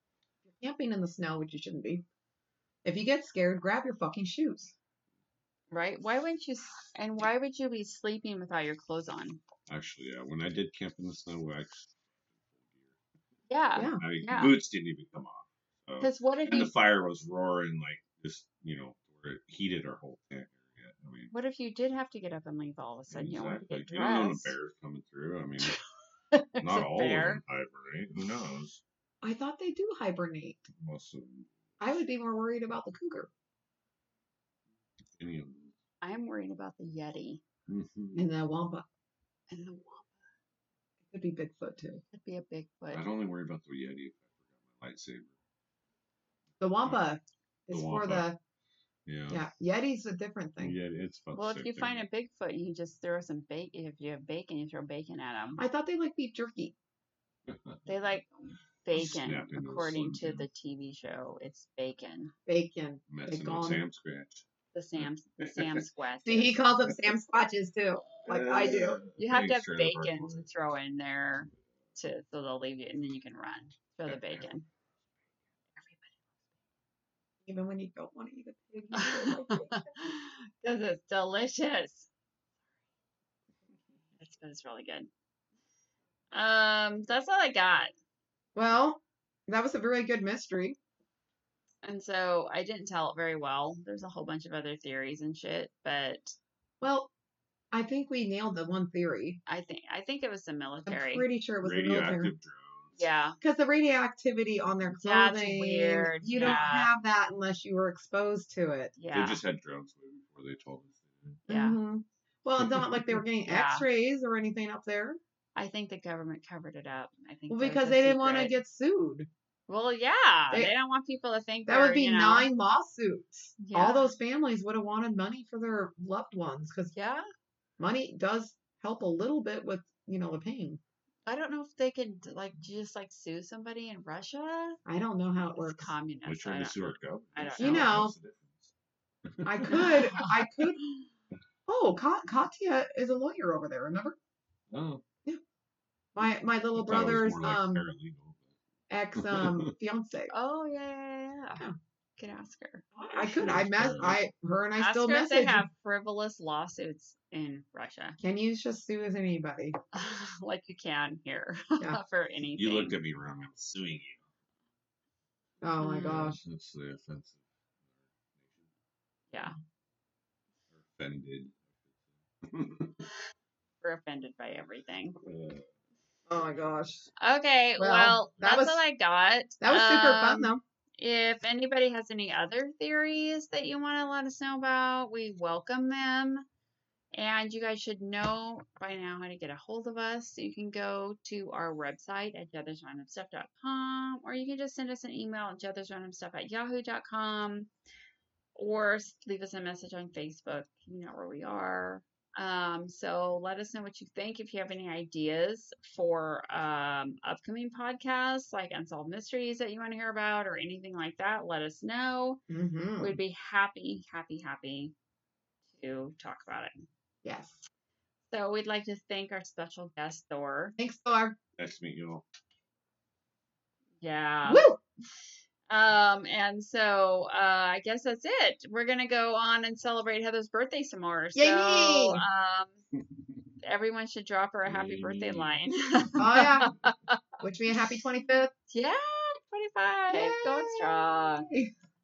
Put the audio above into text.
if you're camping in the snow, which you shouldn't be, if you get scared, grab your fucking shoes. Right? Why wouldn't you? s- And why would you be sleeping without your clothes on? Actually, yeah. When I did camp in the snow, I, Yeah. Yeah. I Yeah. boots didn't even come off. So. Because what if And the you? fire was roaring like just you know where it heated our whole tent area. I mean, What if you did have to get up and leave all of a sudden? You don't want to exactly. get You don't know when a dressed. bear's coming through. I mean, There's not a all bear. of them hibernate. Who knows? I thought they do hibernate. Most of them, I would be more worried about the cougar any of them. I'm worried about the Yeti Mhm. and the wampa. and the wolf Could be Bigfoot too. could be a Bigfoot. I'd only worry about the Yeti if I forgot my lightsaber. The wampa is for wampa. the Yeah. yeah. Yeti's a different thing. Yeah, it's about Well, if the same you thing. find a Bigfoot, you can just throw some bacon. If you have bacon, you throw bacon at them. I thought they like beef jerky. They like bacon, Snap into the according to sun, the TV show. It's bacon. Bacon. messing gone. with Sam Scratch. The Sam, the Sam Squatch. See, he calls them Sam Squatches too. Like I Uh, do. You have to have Thanks, Trailer Park bacon to Boys. throw in there, to so they'll leave you, and then you can run. Throw the bacon. Even when you don't want to eat a pig. you still like it. Because it's delicious. That's but it's really good. Um, that's all I got. well, that was a very good mystery. And so I didn't tell it very well. There's a whole bunch of other theories and shit, but Well, I think we nailed the one theory. I think I think it was the I'm military. pretty sure it was the Radioactive military. drones. yeah. Because the radioactivity on their That's clothing, weird, you yeah. don't have that unless you were exposed to it. Yeah. They just had drones way before they told us. they did. Yeah. Mhm. Well, it's not like they were getting Yeah. X-rays or anything up there. I think the government covered it up. I think Well, that was because a they didn't want to secret. get sued. Well, yeah. They, They- don't want people to think That would they're, be you know- nine lawsuits. Yeah. All those families would have wanted money for their loved ones because Yeah. money does help a little bit with you know the pain. I don't know if they could like just like sue somebody in Russia. I don't know how it It's works. communist. They're I trying to don't- sue our government. I don't so know. You know- what's the difference? I could, I could. Oh, Ka- Katya is a lawyer over there. Remember Oh, my my I little thought it was brother's more like um paralegal, ex um fiance. Oh yeah, yeah, yeah. yeah. Yeah. Could ask her. I could. I mess. I her and I ask still her if message. they have frivolous lawsuits in Russia, Can you just sue as anybody? like you can here Yeah. for but anything. You looked at me wrong. I'm suing you. Oh my Mm. gosh. That's the offensive. Yeah. Offended. We're offended by everything. Uh, Oh my gosh. Okay, well, Well, that that's was- all I got. That was super fun Um, though. If anybody has any other theories that you want to let us know about, we welcome them. And you guys should know by now how to get a hold of us. You can go to our website at jethersrandomstuff.com or you can just send us an email at jethersrandomstuff at yahoo.com or s- leave us a message on Facebook. You know where we are. Um, so let us know what you think. If you have any ideas for um, upcoming podcasts, like unsolved mysteries that you want to hear about, or anything like that, let us know. Mm-hmm. We'd be happy, happy, happy to talk about it. Yes. So we'd like to thank our special guest Thor. Thanks, Thor. nice to meet you all. Yeah. Woo! Um, and so uh, I guess that's it. We're gonna go on and celebrate Heather's birthday some more. So Yay! um, everyone should drop her a happy birthday Yay. line. Oh yeah. Wish me a happy 25th. Yeah, 25. Going Yay. strong.